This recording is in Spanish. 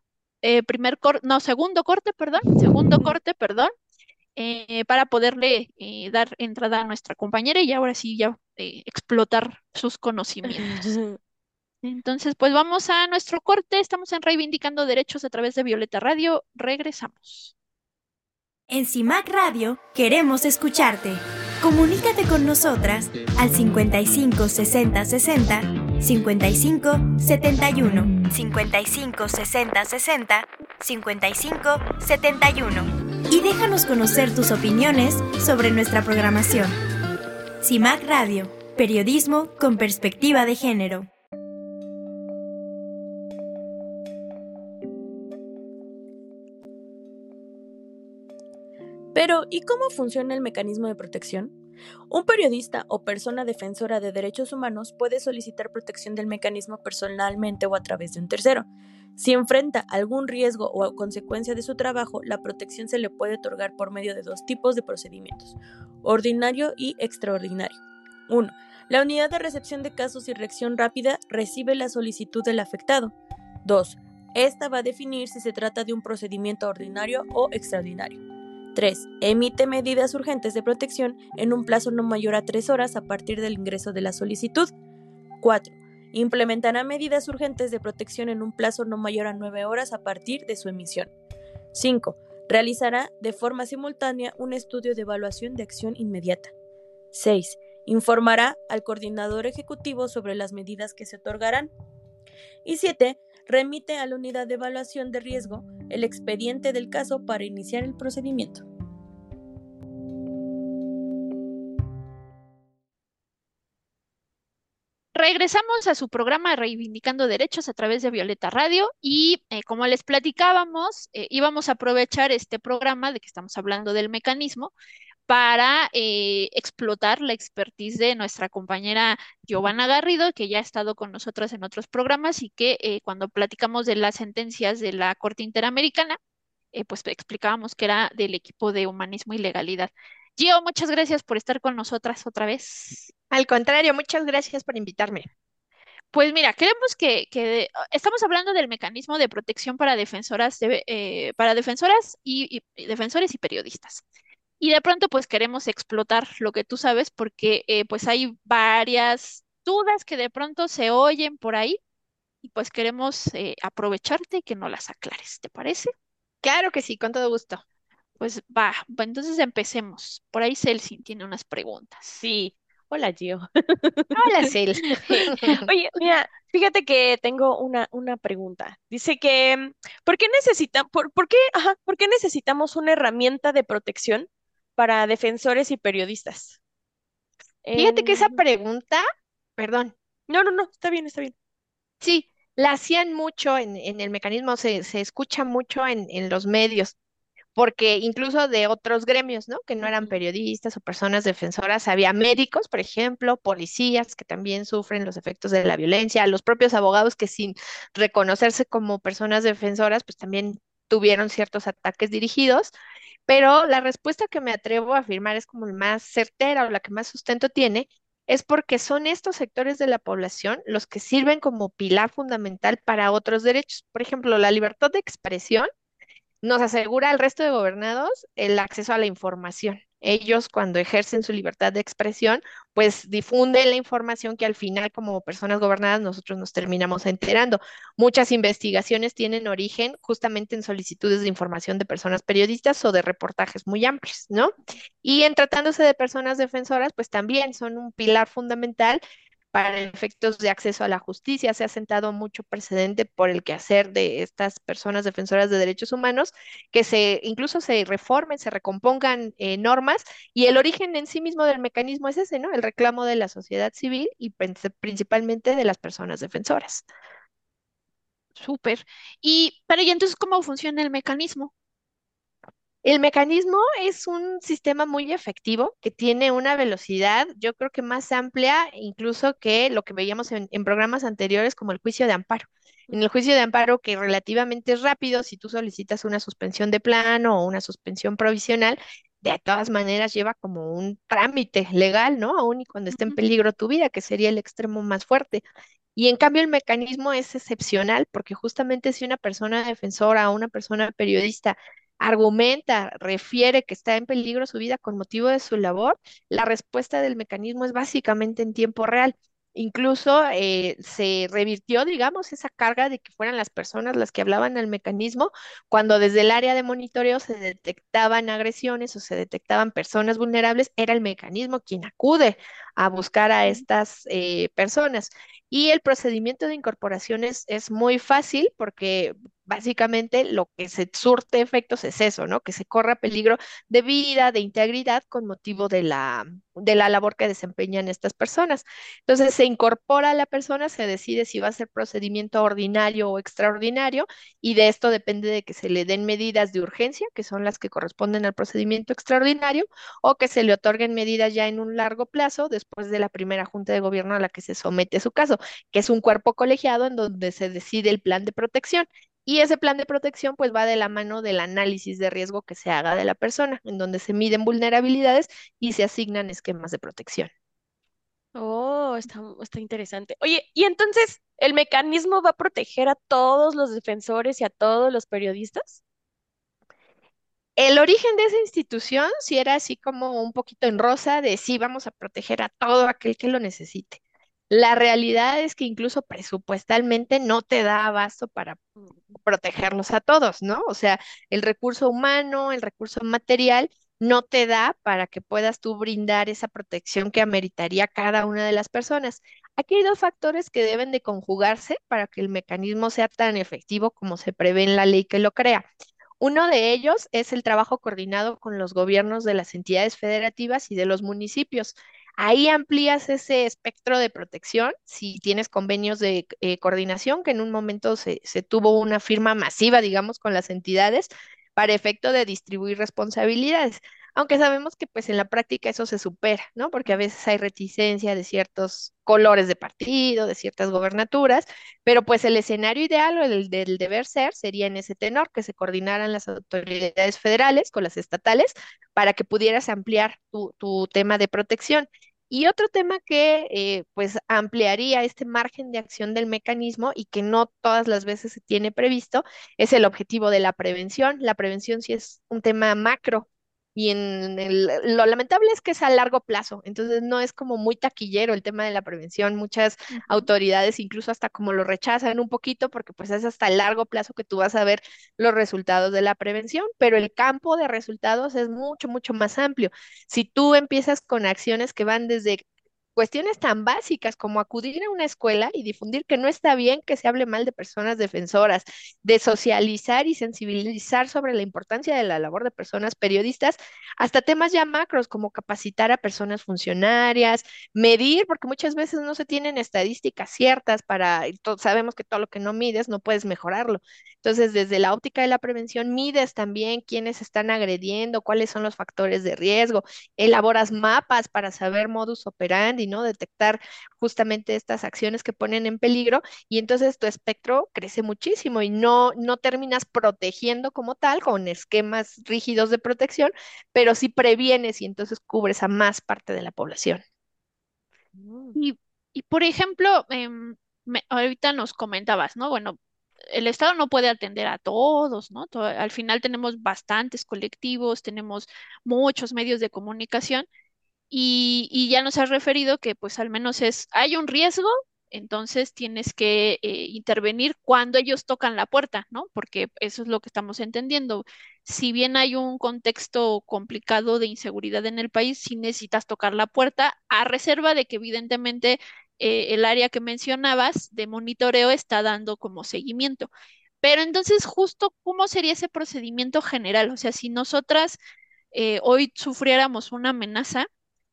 eh, primer corte, no, segundo corte, perdón, segundo corte, perdón, eh, para poderle dar entrada a nuestra compañera y ahora sí ya explotar sus conocimientos. Entonces, pues vamos a nuestro corte, estamos en Reivindicando Derechos a través de Violeta Radio, regresamos. En CIMAC Radio queremos escucharte. Comunícate con nosotras al 55 60 60 55 71 55 60 60 55 71 y déjanos conocer tus opiniones sobre nuestra programación. CIMAC Radio, periodismo con perspectiva de género. Pero, ¿y cómo funciona el mecanismo de protección? Un periodista o persona defensora de derechos humanos puede solicitar protección del mecanismo personalmente o a través de un tercero. Si enfrenta algún riesgo o consecuencia de su trabajo, la protección se le puede otorgar por medio de dos tipos de procedimientos, ordinario y extraordinario. 1. La unidad de recepción de casos y reacción rápida recibe la solicitud del afectado. 2. Esta va a definir si se trata de un procedimiento ordinario o extraordinario. 3. Emite medidas urgentes de protección en un plazo no mayor a tres horas a partir del ingreso de la solicitud. 4. Implementará medidas urgentes de protección en un plazo no mayor a nueve horas a partir de su emisión. 5. Realizará de forma simultánea un estudio de evaluación de acción inmediata. 6. Informará al coordinador ejecutivo sobre las medidas que se otorgarán. Y 7 remite a la unidad de evaluación de riesgo el expediente del caso para iniciar el procedimiento. Regresamos a su programa Reivindicando Derechos a través de Violeta Radio y eh, como les platicábamos, eh, íbamos a aprovechar este programa de que estamos hablando del mecanismo para eh, explotar la expertise de nuestra compañera Giovanna Garrido, que ya ha estado con nosotras en otros programas y que eh, cuando platicamos de las sentencias de la Corte Interamericana, eh, pues explicábamos que era del equipo de humanismo y legalidad. Gio, muchas gracias por estar con nosotras otra vez. Al contrario, muchas gracias por invitarme. Pues mira, queremos que, estamos hablando del mecanismo de protección para defensoras, para defensoras y defensores y periodistas. Y de pronto pues queremos explotar lo que tú sabes porque eh, pues hay varias dudas que de pronto se oyen por ahí y pues queremos eh, aprovecharte y que no las aclares, ¿te parece? Claro que sí, con todo gusto. Pues va, entonces empecemos. Por ahí Celsin tiene unas preguntas. Sí. Hola, Gio. Hola, Cel. Oye, mira, fíjate que tengo una, una pregunta. Dice que, ¿por qué necesita, por, por qué, ajá, ¿por qué necesitamos una herramienta de protección para defensores y periodistas. Fíjate que esa pregunta, perdón. No, no, no, está bien, está bien. Sí, la hacían mucho en, el mecanismo, se, se escucha mucho en, en, los medios, porque incluso de otros gremios, ¿no? Que no eran periodistas o personas defensoras, había médicos, por ejemplo, policías que también sufren los efectos de la violencia, los propios abogados que sin reconocerse como personas defensoras, pues también tuvieron ciertos ataques dirigidos pero la respuesta que me atrevo a afirmar es como la más certera o la que más sustento tiene, es porque son estos sectores de la población los que sirven como pilar fundamental para otros derechos. Por ejemplo, la libertad de expresión nos asegura al resto de gobernados el acceso a la información ellos cuando ejercen su libertad de expresión, pues difunden la información que al final como personas gobernadas nosotros nos terminamos enterando. Muchas investigaciones tienen origen justamente en solicitudes de información de personas periodistas o de reportajes muy amplios, ¿no? Y en tratándose de personas defensoras, pues también son un pilar fundamental para efectos de acceso a la justicia. Se ha sentado mucho precedente por el quehacer de estas personas defensoras de derechos humanos, que se incluso se reformen, se recompongan eh, normas y el origen en sí mismo del mecanismo es ese, ¿no? El reclamo de la sociedad civil y principalmente de las personas defensoras. Súper. Y, pero, ¿y entonces cómo funciona el mecanismo? El mecanismo es un sistema muy efectivo que tiene una velocidad, yo creo que más amplia incluso que lo que veíamos en, programas anteriores como el juicio de amparo. En el juicio de amparo, que relativamente es rápido, si tú solicitas una suspensión de plano o una suspensión provisional, de todas maneras lleva como un trámite legal, ¿no? Aún y cuando esté en peligro tu vida, que sería el extremo más fuerte. Y en cambio el mecanismo es excepcional porque justamente si una persona defensora o una persona periodista argumenta, refiere que está en peligro su vida con motivo de su labor, la respuesta del mecanismo es básicamente en tiempo real. Incluso eh, se revirtió, digamos, esa carga de que fueran las personas las que hablaban al mecanismo cuando desde el área de monitoreo se detectaban agresiones o se detectaban personas vulnerables, era el mecanismo quien acude a buscar a estas eh, personas. Y el procedimiento de incorporación es, es muy fácil porque básicamente lo que se surte efectos es eso, ¿no? Que se corra peligro de vida, de integridad con motivo de la, de la labor que desempeñan estas personas. Entonces se incorpora a la persona, se decide si va a ser procedimiento ordinario o extraordinario y de esto depende de que se le den medidas de urgencia, que son las que corresponden al procedimiento extraordinario, o que se le otorguen medidas ya en un largo plazo después de la primera junta de gobierno a la que se somete su caso, que es un cuerpo colegiado en donde se decide el plan de protección y ese plan de protección pues va de la mano del análisis de riesgo que se haga de la persona, en donde se miden vulnerabilidades y se asignan esquemas de protección. Oh, está, está interesante. Oye, y entonces, ¿el mecanismo va a proteger a todos los defensores y a todos los periodistas? El origen de esa institución sí era así como un poquito en rosa de sí, vamos a proteger a todo aquel que lo necesite. La realidad es que incluso presupuestalmente no te da abasto para protegerlos a todos, ¿no? O sea, el recurso humano, el recurso material no te da para que puedas tú brindar esa protección que ameritaría cada una de las personas. Aquí hay dos factores que deben de conjugarse para que el mecanismo sea tan efectivo como se prevé en la ley que lo crea. Uno de ellos es el trabajo coordinado con los gobiernos de las entidades federativas y de los municipios. Ahí amplías ese espectro de protección si tienes convenios de eh, coordinación, que en un momento se, se tuvo una firma masiva, digamos, con las entidades para efecto de distribuir responsabilidades aunque sabemos que pues en la práctica eso se supera, ¿no? Porque a veces hay reticencia de ciertos colores de partido, de ciertas gobernaturas, pero pues el escenario ideal o el del deber ser sería en ese tenor, que se coordinaran las autoridades federales con las estatales para que pudieras ampliar tu, tu tema de protección. Y otro tema que eh, pues ampliaría este margen de acción del mecanismo y que no todas las veces se tiene previsto es el objetivo de la prevención. La prevención sí es un tema macro y en el, lo lamentable es que es a largo plazo, entonces no es como muy taquillero el tema de la prevención. Muchas autoridades incluso hasta como lo rechazan un poquito porque pues es hasta el largo plazo que tú vas a ver los resultados de la prevención, pero el campo de resultados es mucho, mucho más amplio. Si tú empiezas con acciones que van desde cuestiones tan básicas como acudir a una escuela y difundir que no está bien que se hable mal de personas defensoras, de socializar y sensibilizar sobre la importancia de la labor de personas periodistas, hasta temas ya macros como capacitar a personas funcionarias, medir, porque muchas veces no se tienen estadísticas ciertas para, sabemos que todo lo que no mides no puedes mejorarlo. Entonces, desde la óptica de la prevención, mides también quiénes están agrediendo, cuáles son los factores de riesgo, elaboras mapas para saber modus operandi ¿no? Detectar justamente estas acciones que ponen en peligro y entonces tu espectro crece muchísimo y no, no terminas protegiendo como tal con esquemas rígidos de protección, pero sí previenes y entonces cubres a más parte de la población. Mm. Y, y por ejemplo, em, ahorita nos comentabas, ¿no? Bueno, el Estado no puede atender a todos, ¿no? al final tenemos bastantes colectivos, tenemos muchos medios de comunicación y, ya nos has referido que pues al menos es, hay un riesgo, entonces tienes que eh, intervenir cuando ellos tocan la puerta, ¿no? Porque eso es lo que estamos entendiendo. Si bien hay un contexto complicado de inseguridad en el país, sí necesitas tocar la puerta a reserva de que evidentemente eh, el área que mencionabas de monitoreo está dando como seguimiento. Pero entonces, justo, ¿cómo sería ese procedimiento general? O sea, si nosotras eh, hoy sufriéramos una amenaza,